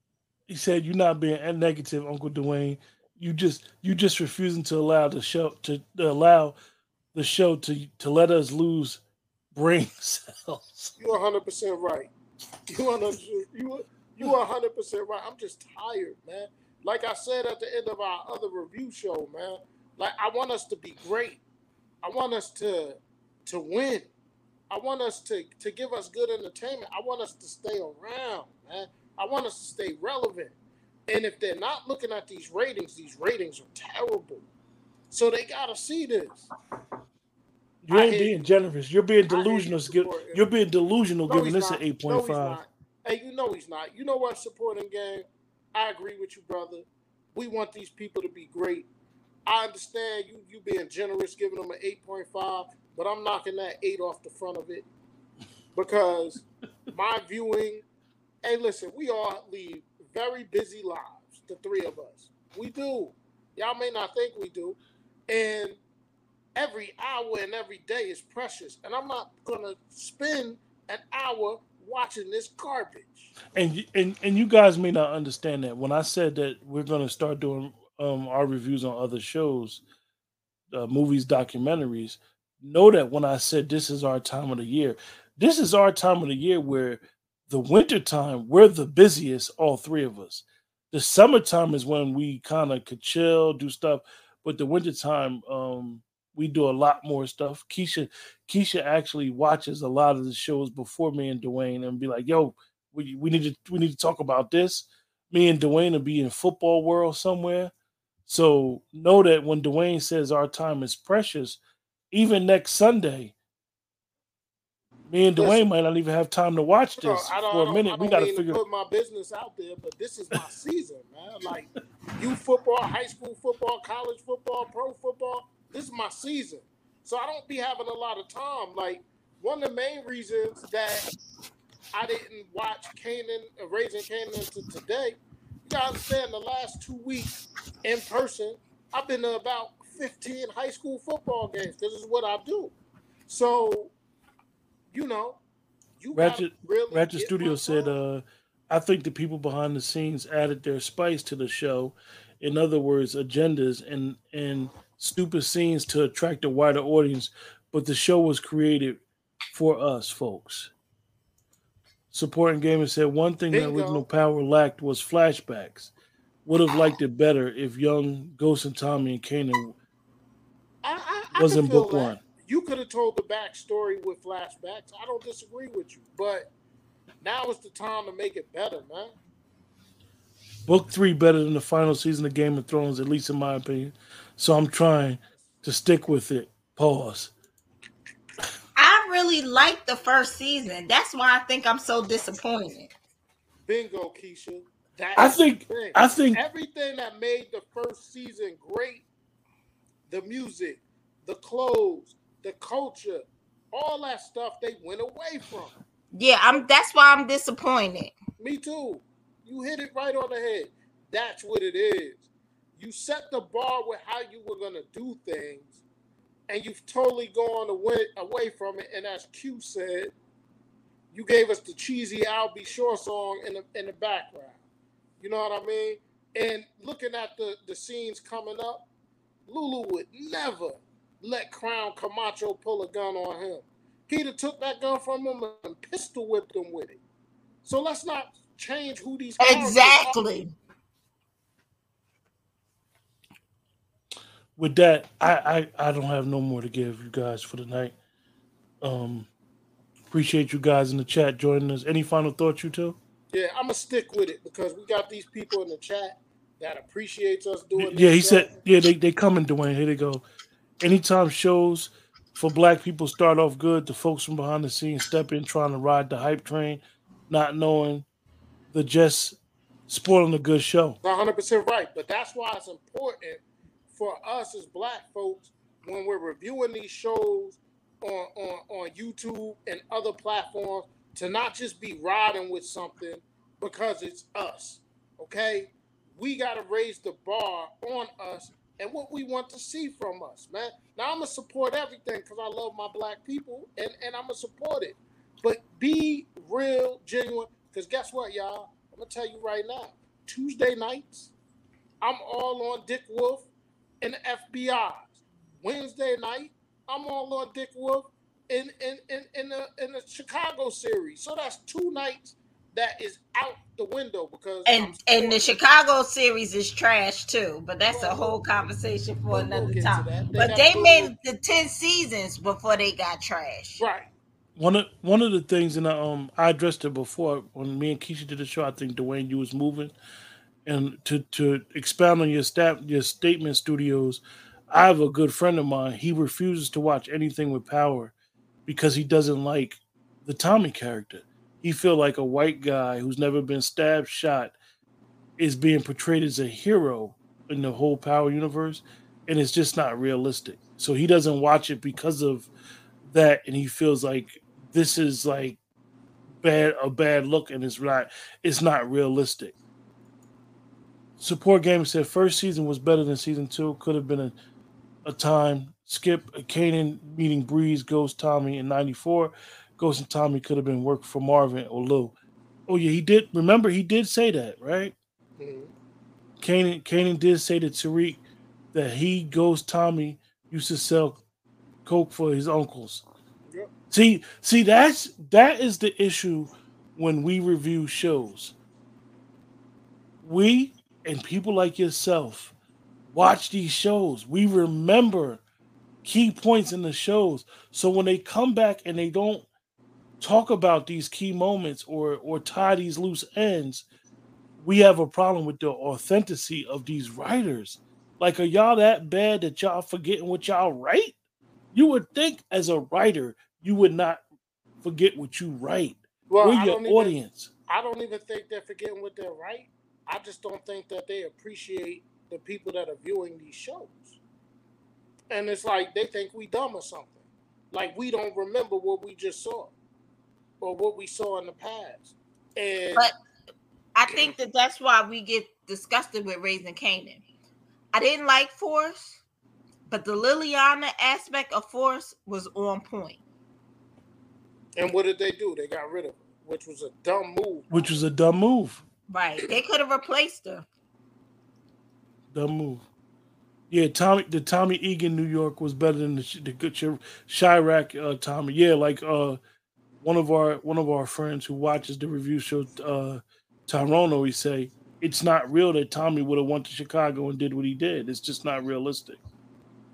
He said you're not being a negative, Uncle Dwayne. You just you just refusing to allow the show to allow the show to to let us lose brain cells. You're 100 percent right. You are you you are 100 percent right. I'm just tired, man. Like I said at the end of our other review show, man. Like I want us to be great. I want us to to win. I want us to to give us good entertainment. I want us to stay around, man. I want us to stay relevant. And if they're not looking at these ratings, these ratings are terrible. So they gotta see this. You ain't being generous. You're being I hear you, delusional. Give- You're being delusional No, giving this not. an eight No, point five. Hey, you know he's not. You know what? Supporting game. I agree with you, brother. We want these people to be great. I understand you you being generous, giving them an eight point five, but I'm knocking that eight off the front of it because my viewing. Hey, listen, we all lead very busy lives. The three of us, we do. Y'all may not think we do, and every hour and every day is precious. And I'm not gonna spend an hour watching this garbage. And and and you guys may not understand that when I said that we're to start doing um our reviews on other shows, uh, movies, documentaries. Know that when I said this is our time of the year, this is our time of the year where the winter time we're the busiest, all three of us. The summertime is when we kind of could chill, do stuff, but the wintertime, um, we do a lot more stuff. Keisha, Keisha actually watches a lot of the shows before me and Dwayne and be like, "Yo, we, we need to we need to talk about this." Me and Dwayne will be in football world somewhere. So know that when Dwayne says our time is precious, even next Sunday, me and Dwayne Listen. might not even have time to watch Bro, this don't, for a minute. I We don't got to figure. put my business out there, but this is my season, man. Like youth football, high school football, college football, pro football. This is my season, so I don't be having a lot of time. Like one of the main reasons that I didn't watch Kanan, uh, Raising Kanan to today. You gotta understand the last two weeks in person, I've been to about 15 high school football games. This is what I do. So, you know, you Ratchet- really Ratchet Studio said, uh, I think the people behind the scenes added their spice to the show. In other words, agendas and and stupid scenes to attract a wider audience. But the show was created for us, folks. Supporting Gamer said one thing that original Power lacked was flashbacks. Would have liked it better if young Ghost and Tommy and Kanan I, I, I was in book that. one. You could have told the backstory with flashbacks. I don't disagree with you, but now is the time to make it better, man. Book three better than the final season of Game of Thrones, at least in my opinion. So I'm trying to stick with it. Pause. I really liked the first season. That's why I think I'm so disappointed. Bingo, Keisha. That I think. I think everything that made the first season great the music, the clothes, the culture, all that stuff they went away from. Yeah, I'm. That's why I'm disappointed. Me too. You hit it right on the head. That's what it is. You set the bar with how you were gonna do things, and you've totally gone away away from it. And as Q said, you gave us the cheesy "Al B. Sure" song in the in the background. You know what I mean? And looking at the the scenes coming up, Lulu would never let Crown Camacho pull a gun on him. Peter took that gun from him and pistol whipped him with it. So let's not change who these exactly. With that, I, I I don't have no more to give you guys for the night. Um, appreciate you guys in the chat joining us. Any final thoughts, you two? Yeah, I'm gonna stick with it because we got these people in the chat that appreciates us doing. Yeah, he stuff. said. Yeah, they they coming, Dwayne. Here they go. Anytime shows for black people start off good, the folks from behind the scenes step in trying to ride the hype train, not knowing the just spoiling a good show. 100 percent right, but that's why it's important for us as black folks when we're reviewing these shows on, on, on YouTube and other platforms to not just be riding with something because it's us. Okay? We got to raise the bar on us and what we want to see from us, man. Now I'm gonna support everything because I love my black people and, and I'm gonna support it. But be real, genuine, because guess what, y'all? I'm gonna tell you right now. Tuesday nights, I'm all on Dick Wolf and the FBI. Wednesday night, I'm all on Dick Wolf in in in in the in the Chicago series. So that's two nights that is out the window because and and the Chicago series is trash too. But that's well, a whole conversation for we'll another time. They but they made the ten seasons before they got trash. Right. One of one of the things, and I, um, I addressed it before when me and Keisha did the show. I think Dwayne, you was moving, and to to expound on your stat your statement, studios. I have a good friend of mine. He refuses to watch anything with power because he doesn't like the Tommy character. He feel like a white guy who's never been stabbed, shot, is being portrayed as a hero in the whole Power universe, and it's just not realistic. So he doesn't watch it because of that, and he feels like this is like bad a bad look, and it's not it's not realistic. Support Gamer said first season was better than season two. Could have been a, a time Skip Kanan meeting Breeze, Ghost Tommy in '94. Ghost and Tommy could have been work for Marvin or Lou. Oh yeah, he did. Remember, he did say that, right? Mm-hmm. Kanan Kanan did say to Tariq that he, Ghost Tommy, used to sell coke for his uncles. See, see, that's that is the issue when we review shows. We and people like yourself watch these shows. We remember key points in the shows. So when they come back and they don't talk about these key moments or or tie these loose ends, we have a problem with the authenticity of these writers. Like, are y'all that bad that y'all forgetting what y'all write? You would think as a writer, you would not forget what you write. Well, We're your audience. Even, I don't even think they're forgetting what they write. I just don't think that they appreciate the people that are viewing these shows and it's like they think we dumb or something. Like we don't remember what we just saw or what we saw in the past. And but I think that that's why we get disgusted with raising Kanan. I didn't like Force, but the Liliana aspect of Force was on point. And what did they do? They got rid of her, which was a dumb move. Which was a dumb move. Right. They could have replaced her. Dumb move. Yeah, Tommy, the Tommy Egan New York was better than the, the good Chirac uh, Tommy. Yeah, like uh, one of our one of our friends who watches the review show, uh, Tyrone always say it's not real that Tommy would have went to Chicago and did what he did. It's just not realistic.